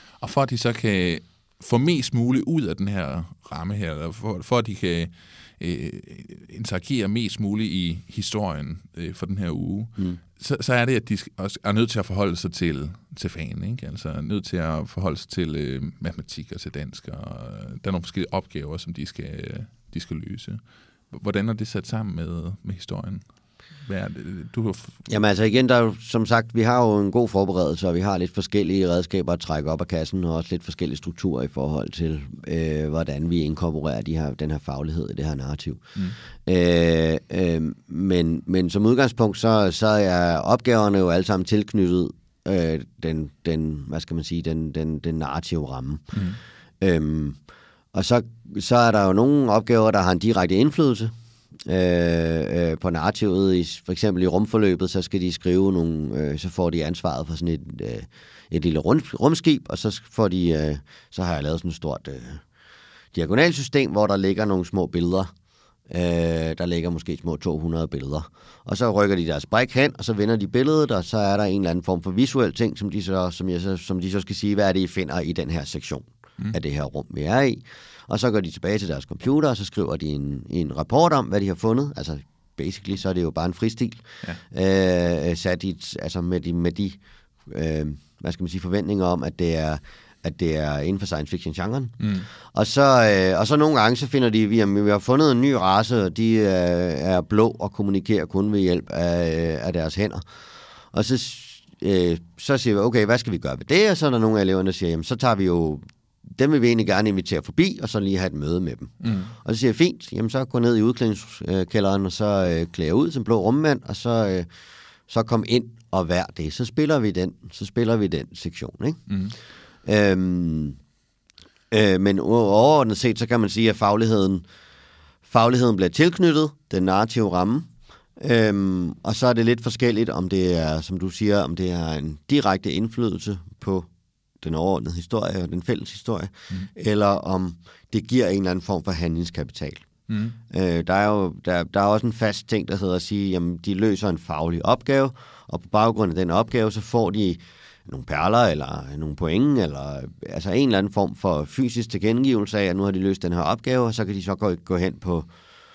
Og for at de så kan få mest muligt ud af den her ramme her, eller for, for at de kan øh, interagere mest muligt i historien øh, for den her uge, mm. så, så er det, at de også er nødt til at forholde sig til, til fagen. Ikke? Altså er nødt til at forholde sig til øh, matematik og til dansk, og der er nogle forskellige opgaver, som de skal, de skal løse. Hvordan er det sat sammen med, med historien? Det? Du. Jamen altså igen, der er som sagt, vi har jo en god forberedelse, og vi har lidt forskellige redskaber at trække op af kassen, og også lidt forskellige strukturer i forhold til, øh, hvordan vi inkorporerer de her, den her faglighed i det her narrativ. Mm. Øh, øh, men, men som udgangspunkt, så, så er opgaverne jo alle sammen tilknyttet øh, den, den, hvad skal man sige, den, den, den narrative ramme. Mm. Øh, og så, så er der jo nogle opgaver, der har en direkte indflydelse øh, øh, på narrativet. I, for eksempel i rumforløbet, så skal de skrive nogle, øh, så får de ansvaret for sådan et, øh, et lille rum, rumskib, og så får de, øh, så har jeg lavet sådan et stort øh, diagonalsystem, hvor der ligger nogle små billeder. Øh, der ligger måske små 200 billeder. Og så rykker de deres brik hen, og så vender de billedet, og så er der en eller anden form for visuel ting, som de så, som jeg så, som de så skal sige, hvad er det, I finder i den her sektion mm. af det her rum, vi er i. Og så går de tilbage til deres computer, og så skriver de en, en rapport om, hvad de har fundet. Altså, basically, så er det jo bare en fristil. Ja. Øh, sat i, altså med de, med de øh, hvad skal man sige, forventninger om, at det er at det er inden for science fiction-genren. Mm. Og, så, øh, og så nogle gange, så finder de, vi har, vi har fundet en ny race, og de øh, er blå og kommunikerer kun ved hjælp af, øh, af deres hænder. Og så, øh, så siger vi, okay, hvad skal vi gøre ved det? Og så er der nogle af eleverne, der siger, jamen, så tager vi jo dem vil vi egentlig gerne invitere forbi, og så lige have et møde med dem. Mm. Og så siger jeg, fint, jamen så gå ned i udklædningskælderen, og så øh, klæde ud som blå rummand, og så, øh, så kom ind og vær det. Så spiller vi den, så spiller vi den sektion, ikke? Mm. Øhm, øh, men overordnet set, så kan man sige, at fagligheden, fagligheden bliver tilknyttet den narrative ramme, øhm, og så er det lidt forskelligt, om det er, som du siger, om det er en direkte indflydelse på den overordnede historie og den fælles historie, mm. eller om det giver en eller anden form for handlingskapital. Mm. Øh, der, er jo, der, der er også en fast ting, der hedder at sige, at de løser en faglig opgave, og på baggrund af den opgave, så får de nogle perler, eller nogle point, eller altså en eller anden form for fysisk tilkendegivelse af, at nu har de løst den her opgave, og så kan de så gå, gå hen på,